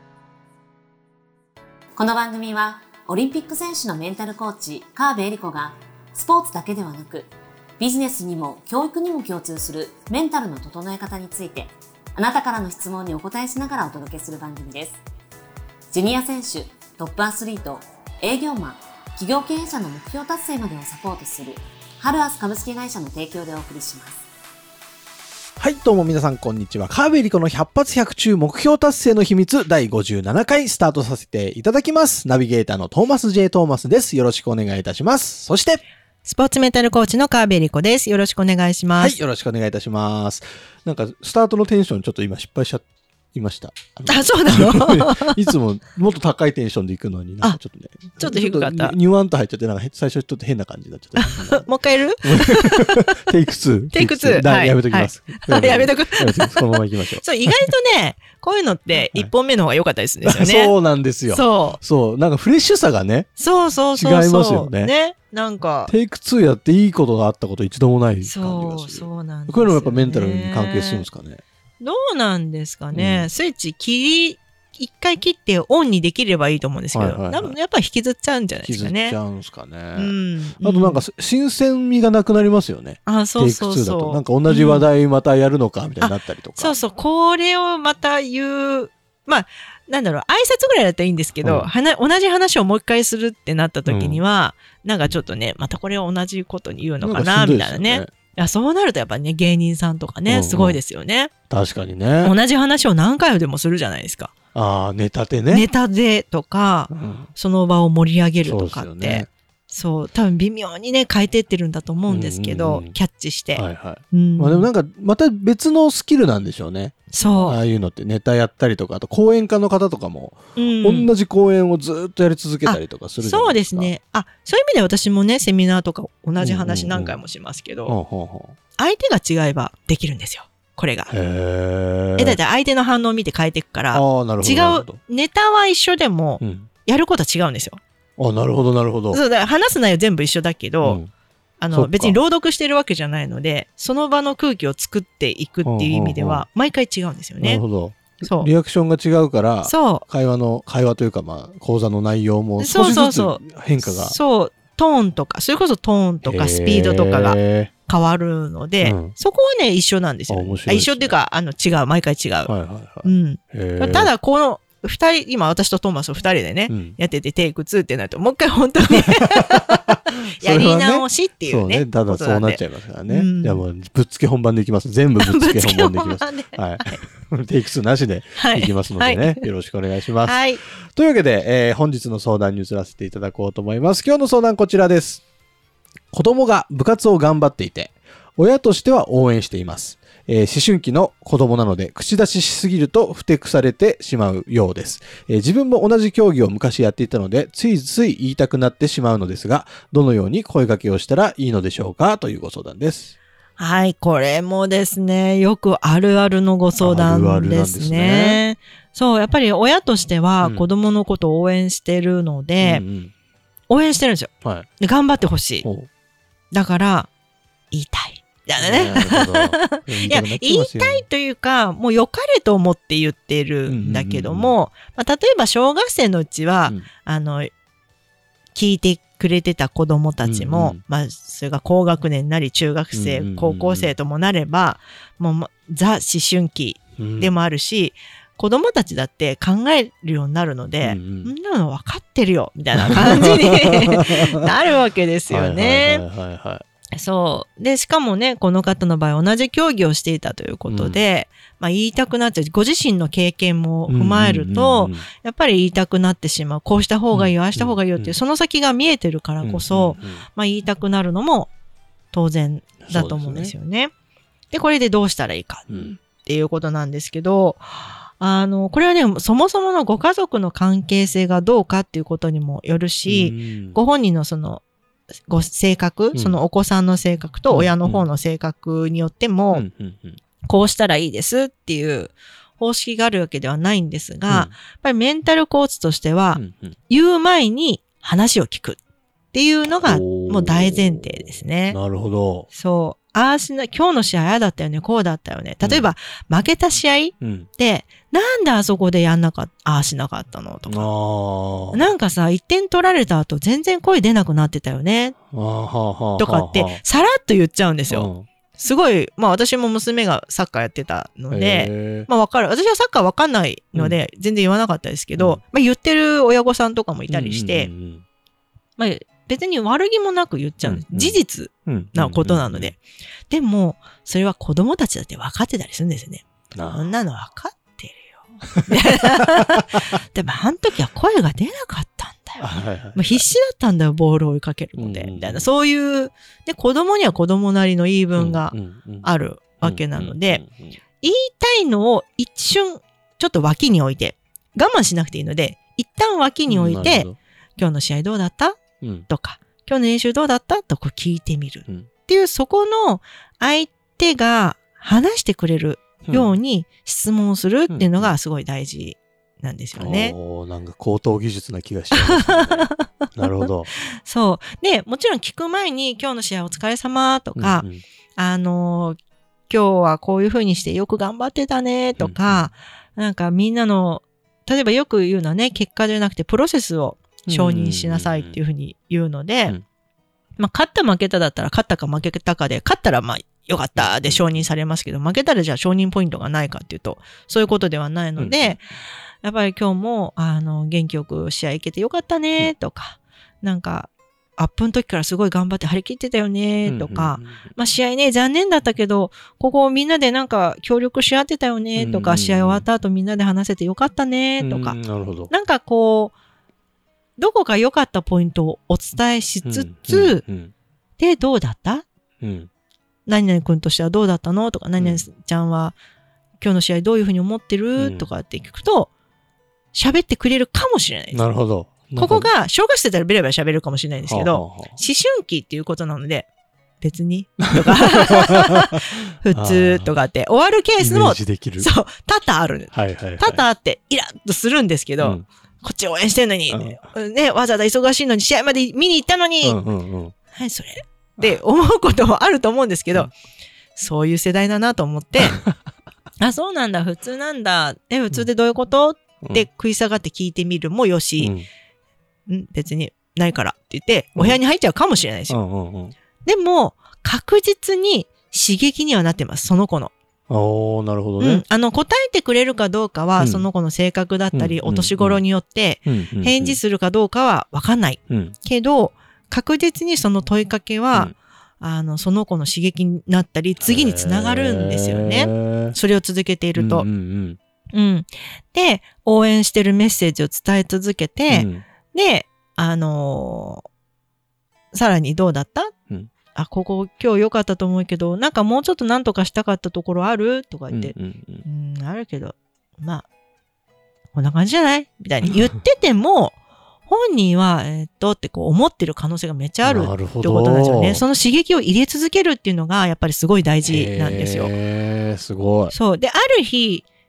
この番組はオリンピック選手のメンタルコーチ川辺恵理子がスポーツだけではなくビジネスにも教育にも共通するメンタルの整え方についてあなたからの質問にお答えしながらお届けする番組です。ジュニア選手トップアスリート営業マン企業経営者の目標達成までをサポートするハルアス株式会社の提供でお送りしますはい、どうも皆さん、こんにちは。川辺理子の100発100中目標達成の秘密第57回スタートさせていただきます。ナビゲーターのトーマス J. トーマスです。よろしくお願いいたします。そして、スポーツメンタルコーチの川辺理子です。よろしくお願いします。はい、よろしくお願いいたします。なんか、スタートのテンションちょっと今失敗しちゃいました。のあ、そうなの？いつももっと高いテンションで行くのに、なんかちょっとね。ちょっと低かったニュワンと入っちゃって、なんかへ最初ちょっと変な感じになっちゃった。もう一回やる？テイク2。テイク2だはいやめときます。やめとくやめとくそのまま行きましょう。そう、意外とね、こういうのって一本目の方が良かったりするんですよね。そうなんですよ。そう。そう。なんかフレッシュさがね、そうそうそうそう。違いますよねね。なんか、テイク2やっていいことがあったこと一度もない感じそう、がする。そうなんですよねこういうのもやっぱメンタルに関係するんですかね。どうなんですかね。うんスイッチ切り、一回切ってオンにできればいいと思うんですけど、はいはいはいやっぱ引きずっちゃうんじゃないですかね気づっち。ゃうんすかね。うん。あとなんか、新鮮味がなくなりますよね。あ、そうそうテイク2だと。そう。なんか同じ話題またやるのかみたいになったりとか。そうそう、これをまた言う、まあ、なんだろう、挨拶ぐらいだったらいいんですけど、うんはな同じ話をもう一回するってなった時には、なんかちょっとね、またこれを同じことに言うのかな、みたいなね。いや、そうなるとやっぱね、芸人さんとかね、うんうんすごいですよね。確かにね。同じ話を何回でもするじゃないですか。ああ、ネタでね。ネタでとか、うんその場を盛り上げるとかって、そう多分微妙にね、変えてってるんだと思うんですけど、キャッチして。はいはい。うんまあでもなんか、また別のスキルなんでしょうね。そああいうのってネタやったりとか、あと講演家の方とかも、う。うん同じ講演をずっとやり続けたりとかするじゃなそういですか。ですね。あ、そういう意味で私もね、セミナーとか同じ話何回もしますけど。相手が違えばできるんですよ。これが。へえ。え、だって相手の反応を見て変えていくから、ああ、なるほど。違うネタは一緒でも、うん。やることは違うんですよ。あなるほど、なるほど。そうだ話す内容全部一緒だけど、うんあの、別に朗読してるわけじゃないので、その場の空気を作っていくっていう意味では、毎回違うんですよねなる。ほど。そう。リアクションが違うから、そ会話の、会話というか、まあ、講座の内容もそう少しずつそうそ変化う。が。そう。トーンとか、それこそトーンとかスピードとかがへ変わるので、うんそこはね、一緒なんですよ。ねあ一緒っていうか、あの、違う、毎回違う。ーはいはいはい。うん。た、だ、この、二人、今私とトーマス二人でね、うんやっててテイク2ってなると、もう一回本当に やり直しっていうね。そうね。ただそうなっちゃゃいますからね。うんじゃあもう、ぶっつけ本番でいきます。全部ぶっつけ 本番でいきます。ね。はい。テイク2なしではいきますのでね、よろしくお願いします。はい。というわけで、えー本日の相談に移らせていただこうと思います。今日の相談こちらです。子供が部活を頑張っていて、親としては応援しています。えー思春期の子供なので、口出ししすぎるとふてくされてしまうようです、えー自分も同じ競技を昔やっていたので、ついつい言いたくなってしまうのですが、どのように声掛けをしたらいいのでしょうか？というご相談です。はい、これもですね、よくあるあるのご相あるあ談るなんでですすね。ねそう、やっぱり親としてはうん子供のことを応援してるので、うんうん応援してるんですよ。はい。で頑張ってほしい。だから、言いたい。だね。なるほど。言いやたいというか、もう良かれと思って言ってるんだけども、まあ、例えば小学生のうちは、うん。あの、聞いてくれてた子供たちも、うんうん。まあ、それが高学年なり中学生、うんうんうんうん。高校生ともなれば、もうま、ザ思春期うんでもあるし、子供たちだって考えるようになるので、うんうん。そんなの分かってるよ、みたいな感じに なるわけですよね。はいはいはいはいはいそう。で、しかもね、この方の場合、同じ競技をしていたということで、まあ言いたくなっちゃう。ご自身の経験も踏まえると、うんうんうんやっぱり言いたくなってしまう。こうした方がいいああした方がいいよっていう、うんその先が見えてるからこそ、うんうんうんまあ言いたくなるのも当然だと思うんですよね。でこれでどうしたらいいかうんっていうことなんですけど、あの、これはね、そもそものご家族の関係性がどうかっていうことにもよるし、うんご本人のその、ご性格、うん。そのお子さんの性格と親の方の性格によっても、うん。うん。うん。こうしたらいいですっていう方式があるわけではないんですが、やっぱりメンタルコーチとしてはう、ん。うん。言う前に話を聞くっていうのがもう大前提ですね。なるほど。そう。ああしな、今日の試合ああだったよね、こうだったよね。例えば、負けた試合うん。で、なんであそこでやんなかった、ああしなかったの？とか。なんかさ、1点取られた後全然声出なくなってたよね、とかってはあ、さらっと言っちゃうんですよ。うんすごい、まあ私も娘がサッカーやってたので、まあわかる。私はサッカーわかんないので、全然言わなかったですけど、うんまあ言ってる親御さんとかもいたりして、まあ別に悪気もなく言っちゃう。うんうん事実なことなので。でも、それは子供たちだって分かってたりするんですよね。なそんなの分かってるよ。でも、あの時は声が出なかったんだよ。はいはいまあ、必死だったんだよ、ボールを追いかけるので。みたいな、そういう、で、子供には子供なりの言い分があるわけなので、、言いたいのを一瞬、ちょっと脇に置いて、我慢しなくていいので、一旦脇に置いて、、今日の試合どうだった？うんとか、今日の練習どうだった？とこう聞いてみる。うんっていう、そこの相手が話してくれるように質問するっていうのがすごい大事なんですよね。おーなんか高等技術な気がしますね。なるほど。そう。で、もちろん聞く前に今日の試合お疲れ様とか、うんうんあのー今日はこういう風にしてよく頑張ってたねとか、なんかみんなの、例えばよく言うのはね、結果じゃなくてプロセスを承認しなさいっていう風に言うので、うん。まあ勝った負けただったら勝ったか負けたかで、勝ったらまあよかったで承認されますけど、負けたらじゃあ承認ポイントがないかっていうと、そういうことではないので、やっぱり今日も、あの、元気よく試合行けてよかったねとか、なんか、アップの時からすごい頑張って張り切ってたよねとか、、まあ試合ね、残念だったけど、ここみんなでなんか協力し合ってたよねとか、試合終わった後みんなで話せてよかったねとか。なんかこう、どこか良かったポイントをお伝えしつつ、うんで、どうだった？うん。うん何々君としてはどうだったの？とか、何々ちゃんは今日の試合どういうふうに思ってる、うん。とかって聞くと、喋ってくれるかもしれないです。なるほど。ここが、小学生だったらベラベラ喋るかもしれないんですけど、はあはあはあ。思春期っていうことなので、別に、とか、普通とかって、終わるケースも。そう、多々ある。はいはいはい。多々あって、イラッとするんですけど、うんこっち応援してんのに、ね、わざわざ忙しいのに、試合まで見に行ったのに、うんうんうん。はい、それ。って思うこともあると思うんですけど、うん。そういう世代だなと思って、あ、そうなんだ、普通なんだ、え、普通でどういうこと、って食い下がって聞いてみるもよし、うん。ん別にないからって言って、お部屋に入っちゃうかもしれないですよ。うんうんうん。でも、確実に刺激にはなってます、その子の。おーなるほどね。うん。。あの、答えてくれるかどうかは、うん。その子の性格だったり、うん。お年頃によって、返事するかどうかはわかんない。けど、確実にその問いかけは、あの、その子の刺激になったり、次につながるんですよへね。ー。それを続けていると。うんうんうん。で、応援してるメッセージを伝え続けうて、ん。で、あのーさらにどうだった、うんあ、ここ今日良かったと思うけど、なんかもうちょっと何とかしたかったところある？とか言って、うんうんうん、あるけど、まあ、こんな感じじゃない？みたいに 言ってても、本人は、えーっと、ってこう思ってる可能性がめっちゃあるってことなんですよね。その刺激を入れ続けるっていうのが、やっぱりすごい大事なんですよ。へーすごい。そう。で、ある日、